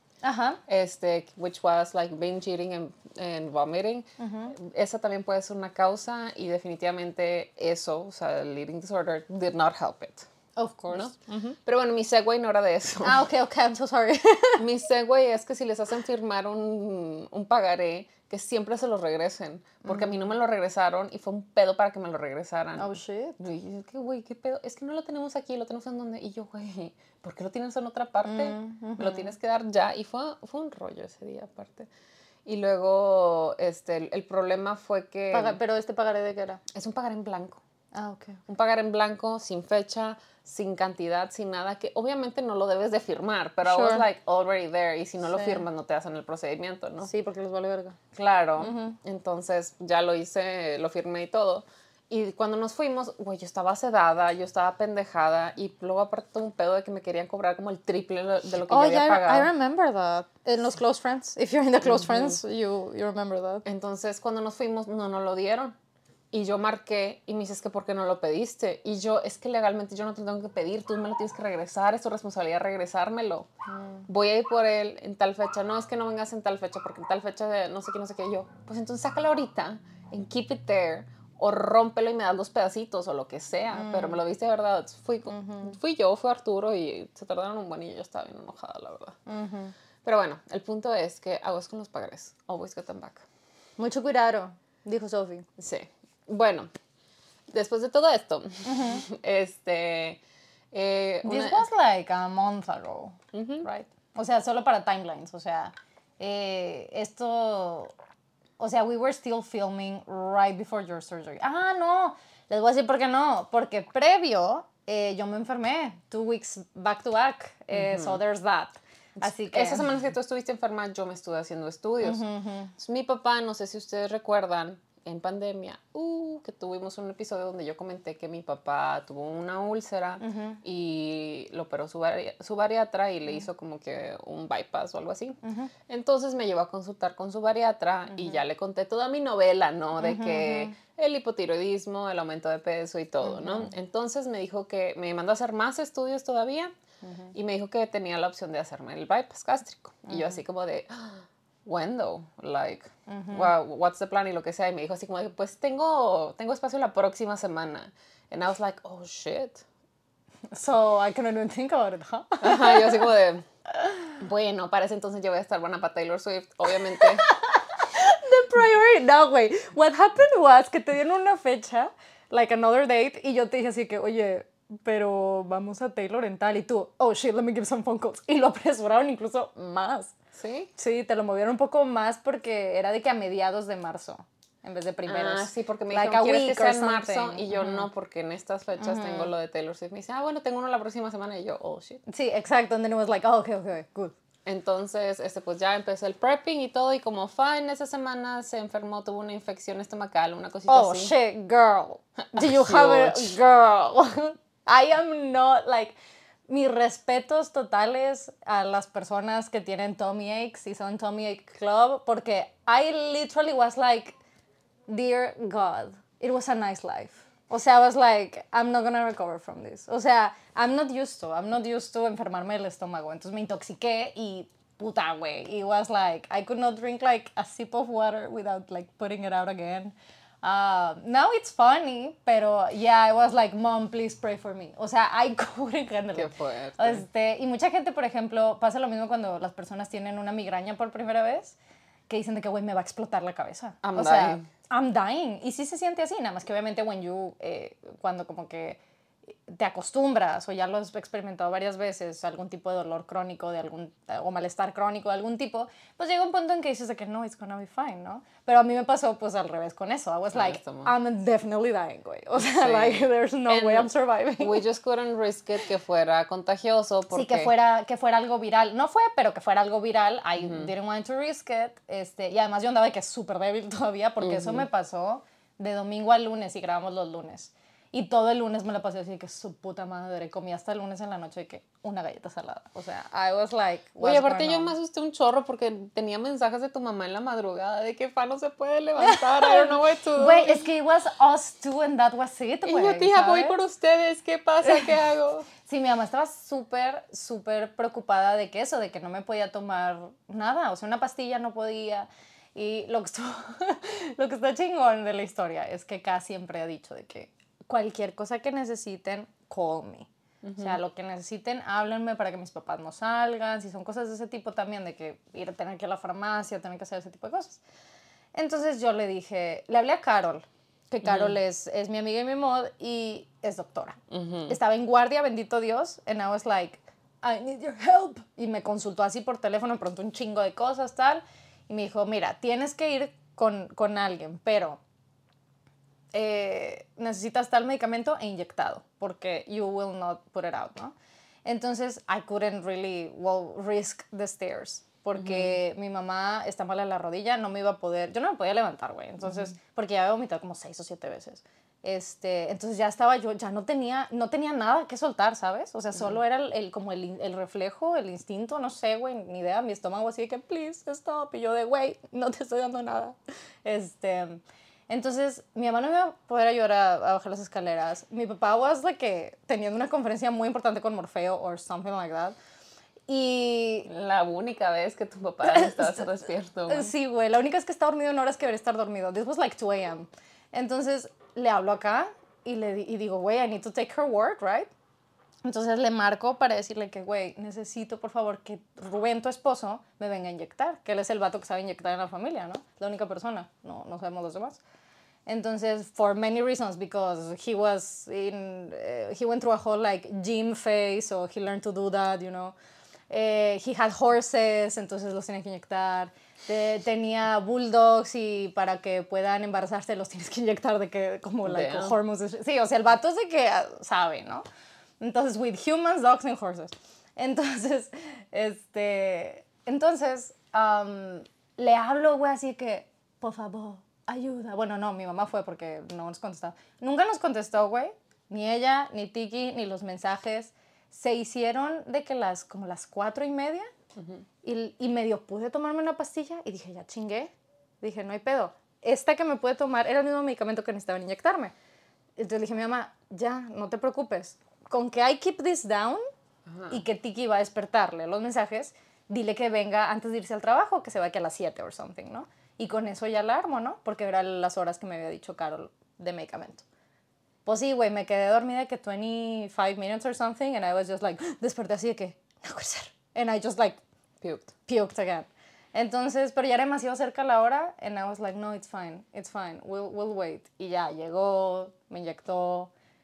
Ajá. Este, which was like binge eating and, and vomiting. Esa también puede ser una causa y definitivamente eso, o sea, el eating disorder did not help it. Of course. Pero bueno, mi segue no era de eso. Ah, ok, ok, I'm so sorry. Mi segue es que si les hacen firmar un, un pagaré, que siempre se lo regresen. Porque a mí no me lo regresaron y fue un pedo para que me lo regresaran. oh, shit. Y yo, ¿qué, güey? ¿Qué pedo? Es que no lo tenemos aquí, lo tenemos en donde. Y yo, güey, ¿por qué lo tienes en otra parte? Me lo tienes que dar ya. Y fue, fue un rollo ese día, aparte. Y luego, este, el, el problema fue que Paga- pero este pagaré de qué era? es un pagar en blanco. Ah, ok. Un pagar en blanco, sin fecha, sin cantidad, sin nada, que obviamente no lo debes de firmar, pero I was Sure. like already there y si no lo firmas no te hacen el procedimiento, ¿no? Sí, porque les vale verga. Claro, entonces ya lo hice, lo firmé y todo. Y cuando nos fuimos, güey, yo estaba sedada, yo estaba pendejada y luego aparte todo un pedo de que me querían cobrar como el triple de lo que Oh, yo había yeah, I, remember that. En los close friends. If you're in the close friends, you, you remember that. Entonces, cuando nos fuimos, no nos lo dieron. Y yo marqué y me dices que por qué no lo pediste. Y yo, es que legalmente yo no te lo tengo que pedir, tú me lo tienes que regresar, es tu responsabilidad regresármelo. Voy a ir por él en tal fecha. No, es que no vengas en tal fecha, porque en tal fecha de no sé qué, no sé qué. Yo, pues entonces sácalo ahorita en Keep It There o rómpelo y me das los pedacitos o lo que sea. Pero me lo viste de verdad. Fui, fui yo, fue Arturo y se tardaron un buen y yo estaba bien enojada, la verdad. Pero bueno, el punto es que aguas con los pagares. Always get them back. Mucho cuidado, dijo Sophie. Sí. Bueno, después de todo esto, este. eh, This una- was like a month ago, right? O sea, solo para timelines. O sea, eh, esto. O sea, we were still filming right before your surgery. Ah, no. Les voy a decir por qué no. Porque previo eh, yo me enfermé. Two weeks back to back. eh, So there's that. Así que. Esas semanas que tú estuviste enferma, yo me estuve haciendo estudios. Entonces, mi papá, no sé si ustedes recuerdan, en pandemia, uh, que tuvimos un episodio donde yo comenté que mi papá tuvo una úlcera y lo operó su, bari- su bariatra y le hizo como que un bypass o algo así. Entonces me llevó a consultar con su bariatra y ya le conté toda mi novela, ¿no? De que el hipotiroidismo, el aumento de peso y todo, ¿no? Entonces me dijo que me mandó a hacer más estudios todavía y me dijo que tenía la opción de hacerme el bypass gástrico. Y yo así como de, "Ah, when though? Like, wow, what's the plan y lo que sea. Y me dijo así como pues tengo, tengo espacio la próxima semana. And I was like, oh shit. So I cannot even think about it, huh? Ajá, yo así como de, bueno, para ese entonces yo voy a estar buena para Taylor Swift, obviamente. The priority. No, güey. What happened was que te dieron una fecha, like another date, y yo te dije así que, oye, pero vamos a Taylor en tal, y tú, oh shit, let me give some phone calls. Y lo apresuraron incluso más. ¿Sí? Sí, te lo movieron un poco más porque era de que a mediados de marzo. en vez de primeros. Ah, sí, porque me Like dijeron, ¿quieres que sea en marzo? Y yo no, porque en estas fechas tengo lo de Taylor Swift. Me dice, ah, bueno, tengo uno la próxima semana. Y yo, oh, shit. Sí, exacto. And then it was like, oh, okay, okay, good. Entonces, este, pues ya empezó el prepping y todo. Y como fine, esa semana se enfermó, tuvo una infección estomacal, una cosita Oh así. shit, girl. Do you have a girl? I am not like mis respetos totales a las personas que tienen tummy aches y son tummy ache club porque I literally was like dear god, it was a nice life. O sea, I was like, I'm not gonna recover from this. O sea, I'm not used to, I'm not used to enfermarme el estómago. Entonces me intoxiqué y puta, güey. It was like, I could not drink like a sip of water without like putting it out again. Uh, now it's funny, pero yeah, I was like, mom, please pray for me. O sea, I couldn't handle Qué it. fuerte. Este, y mucha gente, por ejemplo, pasa lo mismo cuando las personas tienen una migraña por primera vez, que dicen de que, güey, me va a explotar la cabeza. I'm o sea, dying. I'm dying. Y sí se siente así, nada más que obviamente when you, eh, cuando como que te acostumbras o ya lo has experimentado varias veces, algún tipo de dolor crónico de algún, o malestar crónico de algún tipo, pues llega un punto en que dices de que no, it's gonna be fine, ¿no? Pero a mí me pasó pues al revés con eso. I was like, estamos- I'm definitely dying, güey. O sea, Sí. like, there's no And way I'm surviving. We just couldn't risk it que fuera contagioso porque Sí, que fuera, que fuera algo viral. No fue, pero que fuera algo viral. I didn't want to risk it. Este, y además yo andaba de que súper débil todavía porque eso me pasó de domingo a lunes y grabamos los lunes. Y todo el lunes me la pasé así que su puta madre. Comí hasta el lunes en la noche de que una galleta salada. O sea, I was like, Oye, aparte yo me asusté un chorro porque tenía mensajes de tu mamá en la madrugada de que fa no se puede levantar, I don't know what to do. Güey, es que it was us two and that was it, y güey. yo, tía, voy por ustedes, ¿qué pasa? ¿Qué hago? Sí, mi mamá estaba súper, súper preocupada de que eso, de que no me podía tomar nada, o sea, una pastilla no podía. Y lo que, estuvo, lo que está chingón de la historia es que K siempre ha dicho de que cualquier cosa que necesiten, call me. O sea, lo que necesiten, háblenme para que mis papás no salgan. Si son cosas de ese tipo también, de que ir a tener que ir a la farmacia, tener que hacer ese tipo de cosas. Entonces yo le dije, le hablé a Carol, que Carol es, es mi amiga y mi mod y es doctora. Estaba en guardia, bendito Dios, and I was like, I need your help. Y me consultó así por teléfono, preguntó un chingo de cosas, tal, y me dijo, mira, tienes que ir con, con alguien, pero eh, necesitas tal medicamento e inyectado, porque you will not put it out, ¿no? Entonces, I couldn't really, well, risk the stairs, porque mi mamá está mala en la rodilla, no me iba a poder, yo no me podía levantar, güey, entonces, porque ya había vomitado como seis o siete veces. Este, entonces ya estaba yo, ya no tenía, no tenía nada que soltar, ¿sabes? O sea, solo era el, el- como el, el reflejo, el instinto, no sé, güey, ni idea, mi estómago así de que, please, stop, y yo de, güey, no te estoy dando nada. Este, entonces, mi mamá no me iba a poder ayudar a, a bajar las escaleras. Mi papá was de que teniendo una conferencia muy importante con Morfeo or something like that. Y La única vez que tu papá estaba despierto. güey. Sí, güey. La única es que está dormido en horas que debería estar dormido. This was like 2 a.m. Entonces le hablo acá y le y digo, güey, I need to take her word, right? Entonces le marco para decirle que, güey, necesito por favor que Rubén, tu esposo, me venga a inyectar. Que él es el vato que sabe inyectar en la familia, ¿no? La única persona. No, no sabemos los demás. Entonces, for many reasons, because he was in, eh, he went through a whole like gym phase, so he learned to do that, you know. Eh, he had horses, entonces los tenía que inyectar. Te- tenía bulldogs y para que puedan embarazarse los tienes que inyectar de que como like hormones. Sí, o sea, el vato es de que ah, sabe, ¿no? Entonces, with humans, dogs and horses. Entonces, este, entonces, am, le hablo, güey, así que, por favor, ayuda. Bueno, no, mi mamá fue porque no nos contestaba. Nunca nos contestó, güey. Ni ella, ni Tiki, ni los mensajes. Se hicieron de que las, como las cuatro y media. y, y medio pude tomarme una pastilla y dije, ya chingué. Dije, no hay pedo. Esta que me puede tomar era el mismo medicamento que necesitaban inyectarme. Entonces dije a mi mamá, ya, no te preocupes. Con que I keep this down y que Tiki va a despertarle los mensajes, dile que venga antes de irse al trabajo, que se va aquí a las 7 or something, ¿no? Y con eso ya la armo, ¿no? Porque eran las horas que me había dicho Carol de medicamento. Pues sí, güey, me quedé dormida que 25 minutes or something, and I was just like, desperté así de que, no puede ser. And I just like Puked. puked again. Entonces, pero ya era demasiado cerca la hora, and I was like, no, it's fine, it's fine, we'll, we'll wait. Y ya, llegó, me inyectó,